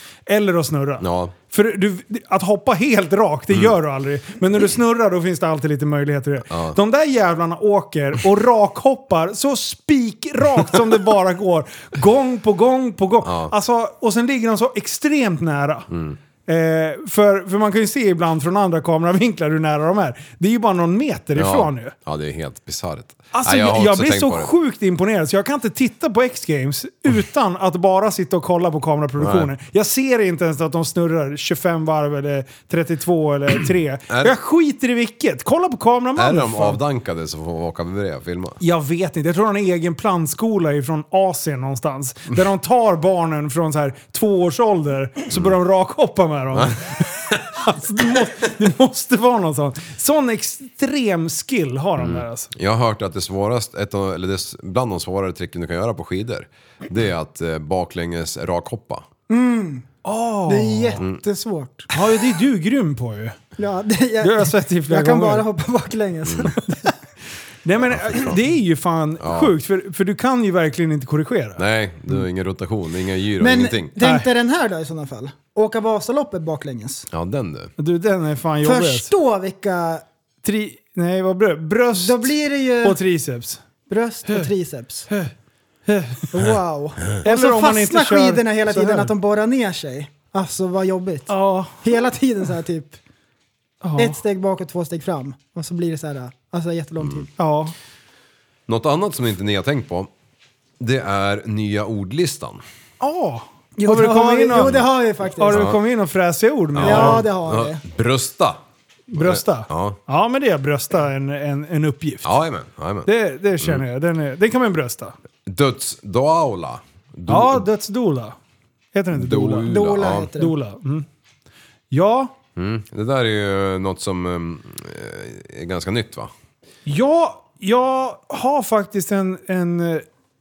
Eller att snurra. Ja. Mm. För du, att hoppa helt rakt, det gör du aldrig. Men när du snurrar då finns det alltid lite möjligheter i det. De där jävlarna åker och rakhoppar så spikrakt som det bara går. Gång på gång på gång. Alltså, och sen ligger de så extremt nära. Mm. Eh, för, för man kan ju se ibland från andra kameravinklar hur nära de är. Det är ju bara någon meter ifrån nu. Ja, det är helt bisarrt. Alltså, Nej, har jag, jag också blir tänkt så på det. sjukt imponerad så jag kan inte titta på X-Games utan att bara sitta och kolla på kameraproduktionen. Nej. Jag ser inte ens att de snurrar 25 varv eller 32 eller 3. jag skiter i vilket. Kolla på Är kameramannen. de fan. avdankade så får man åka bredvid och filma. Jag vet inte. Jag tror de har en egen plantskola ifrån Asien någonstans. Där de tar barnen från så här två års ålder så börjar de rakhoppa med dem. alltså, det, måste, det måste vara någon sån. Sån extrem skill har de där alltså. Jag har hört att det svåraste, ett av, eller det, s- bland de svårare tricken du kan göra på skidor, det är att eh, baklänges rakhoppa. Det är Mm. jättesvårt. Ja, det är du grym på ju. Ja, det, jag, Det har jag sett i flera jag kan gånger. bara hoppa baklänges. Nej men äh, det är ju fan sjukt, för, för du kan ju verkligen inte korrigera. Nej, det är ingen rotation, inga gyro, Men ingenting. tänk dig den här då i sådana fall. Åka Vasaloppet baklänges. Ja, den du. Du den är fan jobbig. alltså. Förstå vilka... Tri- nej vad brö- bröst Då blir det ju och triceps. bröst och triceps. Wow. Och Eller så om man inte fastnar kör skidorna Alltså, hela så här. tiden, att de borrar ner sig. Alltså vad jobbigt. Ja. Hela tiden så här typ Ja. ett steg bakåt, två steg fram. Och så blir det så här, alltså jättelång Mm. tid. ja. Något annat som inte ni har tänkt på, det är nya ordlistan. ja. Jo, har du det har, kommit vi, in jo, och, det har vi faktiskt. har du kommit in och fräsiga ord med? Ja, det har vi. Ja, Brösta. Brösta? Ja. ja, men det är brösta en, en, en uppgift. Ja, Mm. jajamän, jajamän. Det, det känner jag. Den, är, den kan man brösta. Dödsdoula. Do- Ja, dödsdola. Heter den inte dola? doula, Dola ja. heter det. Dola. Mm. Ja, Mm. Det där är ju något som eh, är ganska nytt va? Ja, jag har faktiskt en, en, eh,